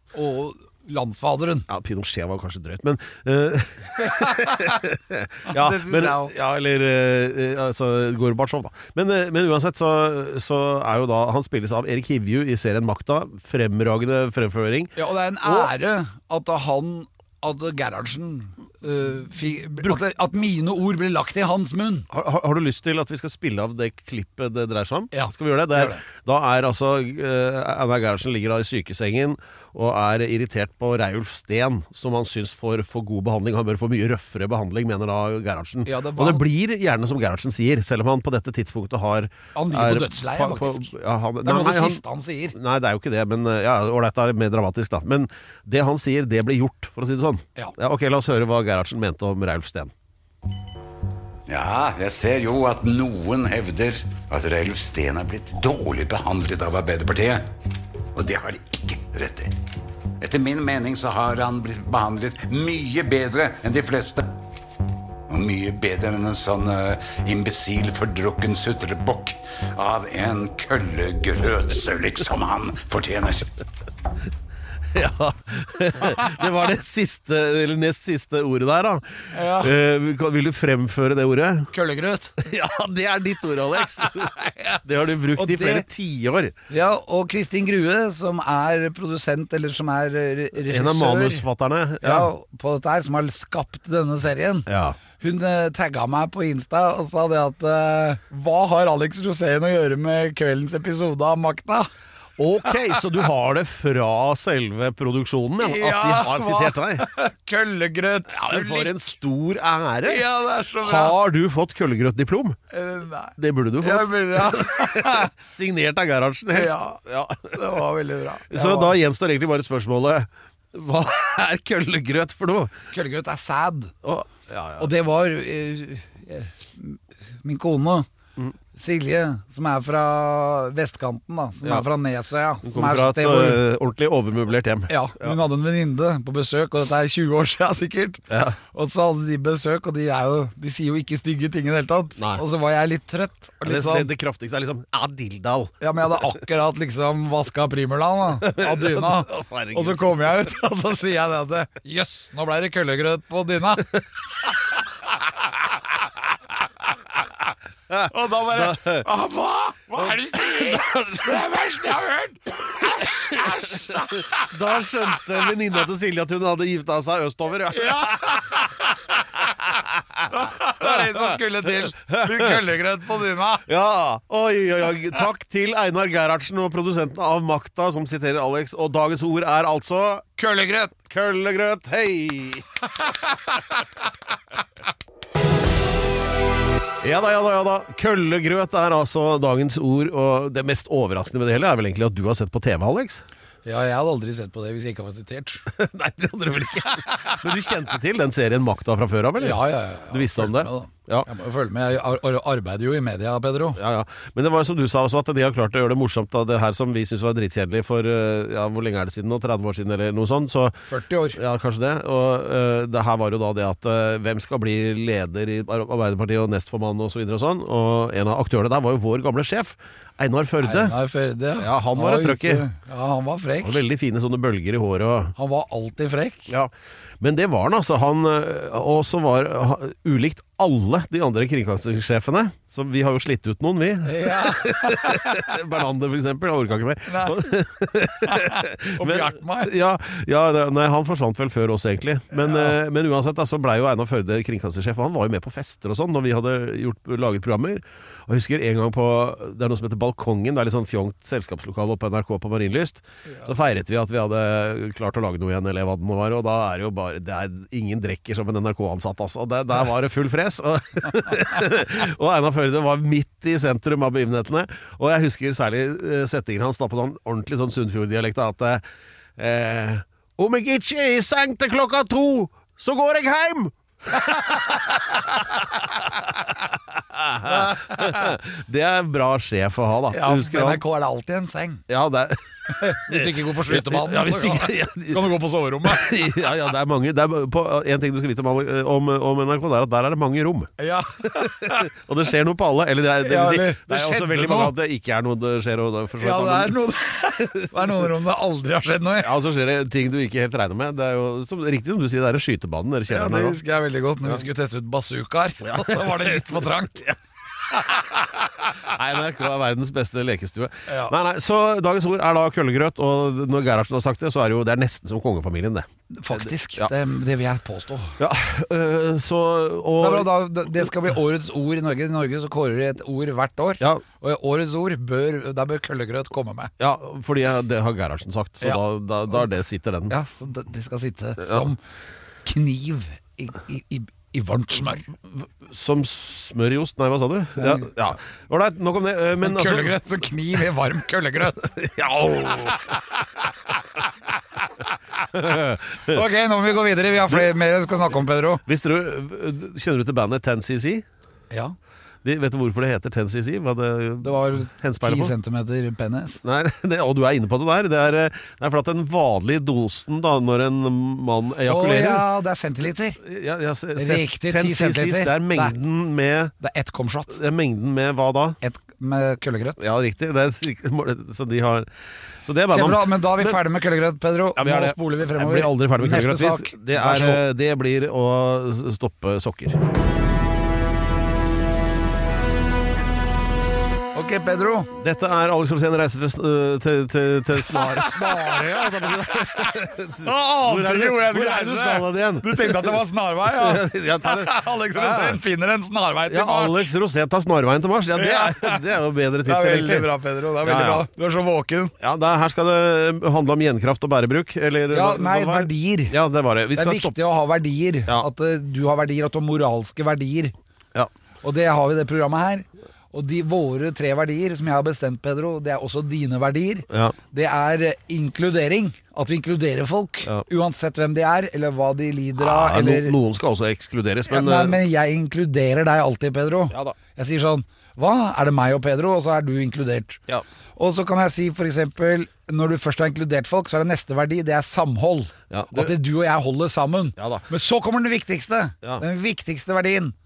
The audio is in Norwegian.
Og landsfaderen. ja, Pinochet var kanskje drøyt, men eh, ja, Det synes men, jeg også. ja, eller eh, altså, Gorbatsjov, da. Men, eh, men uansett så, så er jo da Han spilles av Erik Hivju i serien Makta. Fremragende fremføring. Ja, og det er en ære at han At Gerhardsen øh, fikk at, at mine ord ble lagt i hans munn. Har, har har du lyst til at vi skal spille av det klippet det dreier seg om? Ja. Skal vi gjøre det? det, Gjør er, Da er altså eh, Einar Gerhardsen ligger da i sykesengen og er irritert på Reiulf Steen, som han syns får for god behandling. Han bør få mye røffere behandling, mener da Gerhardsen. Ja, det var- Og det blir gjerne som Gerhardsen sier, selv om han på dette tidspunktet har Han ligger på er- dødsleiet, faktisk. ja, han, Det er noe av det han- siste han sier. Nei, det er jo ikke det, men eh, ja, ålreit, det er mer dramatisk, da. Men det han sier, det blir gjort, for å si det sånn. Ja. ok, la oss høre hva Gerhardsen mente om Reiulf Steen. Ja, jeg ser jo at noen hevder at Reilf Steen er blitt dårlig behandlet av Arbeiderpartiet. Og det har de ikke rett i. Etter min mening så har han blitt behandlet mye bedre enn de fleste. Og mye bedre enn en sånn uh, imbesil, fordrukken sutrebukk av en køllegrøtsølik som han fortjener. Ja. Det var det siste, eller nest siste ordet der, da. Ja. Eh, kan- vil du fremføre det ordet? Køllegrøt. Ja, det er ditt ord, Alex! Det har du brukt Og i det- flere tiår. Ja, og Kristin Grue, som er produsent, eller som er re- regissør En av manusforfatterne. ja. på dette her, som har skapt denne serien. Ja. Hun eh, tagga meg på Insta og sa det at eh, Hva har Alex Rosén å gjøre med kveldens episode av Makta? Ok, så du har det fra selve produksjonen, ja, at de har sitert deg? Køllegrøt. Ja, men for en stor ære! Ja, det er så bra. Har du fått køllegrøtdiplom? Eh, nei. Det burde du Jeg fått. burde, ja. Signert av Gerhardsen, helst. Ja. Ja. Det var veldig bra. Jeg Så var- da gjenstår egentlig bare spørsmålet Hva er køllegrøt for noe? Køllegrøt er sæd. Å, ja, ja. Og det var eh, eh, min kone, Mm. Silje, som er fra vestkanten, da. Som Ja. er fra Nesøya. Hun Som kommer er fra et et sted hvor øh, ordentlig overmøblert hjem. ja, Hun hadde en venninne på besøk, og dette er 20 år siden sikkert. Ja. Og så hadde de besøk, og de, er jo, de sier jo ikke stygge ting i det hele tatt. Nei. Og så var jeg litt trøtt. Og Det, litt sånn, det kraftigste er liksom Ja, dilldall. ja, men jeg hadde akkurat liksom vaska primulaen da, av dyna. Å, herregud. Og så kommer jeg ut, og så sier jeg det at jøss, nå ble det køllegrøt på dyna. Og da bare «Ah, Hva? Hva er det du sier? sånn. Det er det verste jeg har hørt! Da skjønte venninna til Silje at hun hadde gifta seg østover, ja. Det var det som skulle til. Blir Køllegrøt på dyna. Ja, oi, oi, oi. Takk til Einar Gerhardsen og produsenten av Makta, som siterer Alex. Og dagens ord er altså Køllegrøt! Køllegrøt, hei! Ja da, ja da, ja da. Køllegrøt er altså dagens ord, og det mest overraskende med det hele er vel egentlig at du har sett på TV, Alex? Ja, jeg hadde aldri sett på det hvis jeg ikke var sitert. Nei, det hadde du vel ikke? Men du kjente til den serien Makta fra før av, eller? Ja, ja, ja. Du visste om det? Fulgt med, Ja. Jeg må jo følge med. Jeg ar- ar- arbeider jo i media, Pedro. Ja, ja. Men det var jo som du sa også, at de har klart å gjøre det morsomt av det her som vi syns var dritkjedelig for eh, ja, hvor lenge er det siden nå? 30 år siden, eller noe sånt? Så 40 år. ja, kanskje det. Og eh, det her var jo da det at eh, hvem skal bli leder i Ar- Arbeiderpartiet og nestformann og så videre og sånn. Og en av aktørene der var jo vår gamle sjef, Einar Førde. Einar Førde. Ja, han var et trøkk i. ute. Ja, han var frekk. Og veldig fine sånne bølger i håret og Han var alltid frekk. Ja, men det var han altså. Han øh, også var ha- ulikt alle de andre kringkastingssjefene. Så vi har jo slitt ut noen, vi. Ja, Bernander for eksempel, jeg orka ikke mer. og Men- Bjartmar. Ja, ja det- nei, han forsvant vel før oss, egentlig. Men, øh, men uansett, da, så blei jo Einar Førde kringkastingssjef. Og han var jo med på fester og sånn når vi hadde gjort, laget programmer. Og jeg husker en gang på Det er noe som heter Balkongen. Det er litt sånn fjongt selskapslokale oppe på NRK på Marienlyst. Så feiret vi at vi hadde klart å lage noe igjen, eller hva det nå var. Og da er det jo bare det er Ingen drikker som en NRK-ansatt, altså. Der, der var det full fres. Og og Einar Førde var midt i sentrum av begivenhetene. Og jeg husker særlig eh, setningen hans da på sånn ordentlig sånn Sunnfjord-dialekt da, at eh, Om jeg ikke er i seng til klokka to, så går jeg hjem! det er en bra sjef å ha, da. Ja, Du på husker han? NRK er det alltid en seng. Ja, det er, Hvis du ikke går på skytebanen, Ja, hvis så ikke- kan- ja. så kan du gå på soverommet. ja, ja, det er mange. Det er, på, en ting du skal vite om, alle- om, om NRK, det er at der er det mange rom. Ja. Og det skjer noe på alle. Eller det, er, det, Ja, vil si, eller det er det også skjedde veldig mange noe. at det ikke er noe det skjer. Og det, for så vidt, ja, det men- er noen Det er noen rom det aldri har skjedd noe i. Ja, og så skjer det ting du ikke helt regner med. Det er jo som, riktig som du sier, det er skytebanen eller Ja, kjelleren det her også. husker jeg veldig godt når vi skulle teste ut bazookaer. Da var det litt for trangt. Nei, NRK er verdens beste lekestue. Ja. Nei, nei, så dagens ord er da køllegrøt, og når Gerhardsen har sagt det, så er det jo det er nesten som kongefamilien, det. Faktisk. Ja. Det, det vil jeg påstå. Ja, øh, så og, Det, er bra, da, det skal bli årets ord i Norge. I Norge så kårer de et ord hvert år. Ja. Og årets ord, bør, der bør køllegrøt komme med. ja, fordi jeg, det har Gerhardsen sagt, så Ja. da, da, da er det sitter den. Ja, så det, det skal sitte som kniv i, i, i, i varmt smør. Som smør i ost, nei, hva sa du? Ja, ja. Ålreit, nok om det. øh, Men altså Køllegrøt som kniv i varm køllegrøt. ja, åh. Ok, nå må vi gå videre. Vi har flere mer vi skal snakke om, Pedro. Visste du øh, Kjenner du til bandet 10CC? Ja, De, vet du hvorfor det heter 10CC? Hva det, det var henspeiler ti på? centimeter penis. Nei, det, og du er inne på det der. Det er, eh, det er for at den vanlige dosen da, når en mann Å ejakulerer ja, det er centiliter. ja, ja, se- ses- Riktig, 10 10 cc, centimeter. Det er mengden med, Det er ett komshot. det er mengden med hva da? Ett med køllegrøt. Ja, riktig. Det er, cirka- så de har Så det er bandet. Kjempebra, men da er vi ferdig med køllegrøt, Pedro. Ja, vi er nå det. spoler vi fremover. Jeg blir aldri ferdig med Neste køllegrøt. sak. Det, Vær er, så god. eh, det blir å s- stoppe sokker. eh, Ok, Pedro. Dette er Alex Rosén reiser til, sn- øh, til, til, til Snare... Snarøy, ja. holdt jeg på å si. Nå Hvor ante er du hvor jeg det- hvor skulle er det du reise. skal igjen? Du tenkte at det var snarvei, Ja, ta det. ja. Alex Rosén finner en snarvei Ja, til Mars. Alex Rosén tar snarveien til Mars. Ja, det er, det er jo bedre Det tittel, er veldig egentlig. bra, Pedro. Det er Ja, veldig ja. bra. Du er så våken. Ja, det, her skal det handle om gjenkraft og bærebruk. Eller, Ja, hva- nei, hva var- verdier. Ja, det var det. Vi Det er skal stoppe viktig å ha verdier. Ja. At eh, du har verdier, at du har moralske verdier. ja. Og det har vi i det programmet her. Og de, våre tre verdier som jeg har bestemt, Pedro, det er også dine verdier. Ja. Det er eh, inkludering. At vi inkluderer folk. Ja. Uansett hvem de er, eller hva de lider av, Ja, eller no, Noen skal også ekskluderes, men, ja, eh, Nei, men jeg inkluderer deg alltid, Pedro. Ja da. Jeg sier sånn Hva? Er det meg og Pedro, og så er du inkludert? Ja. Og så kan jeg si for eksempel Når du først har inkludert folk, så er det neste verdi, det er samhold. Ja, At det, du og jeg holder sammen. Ja da. Men så kommer den viktigste. Ja. Den viktigste verdien.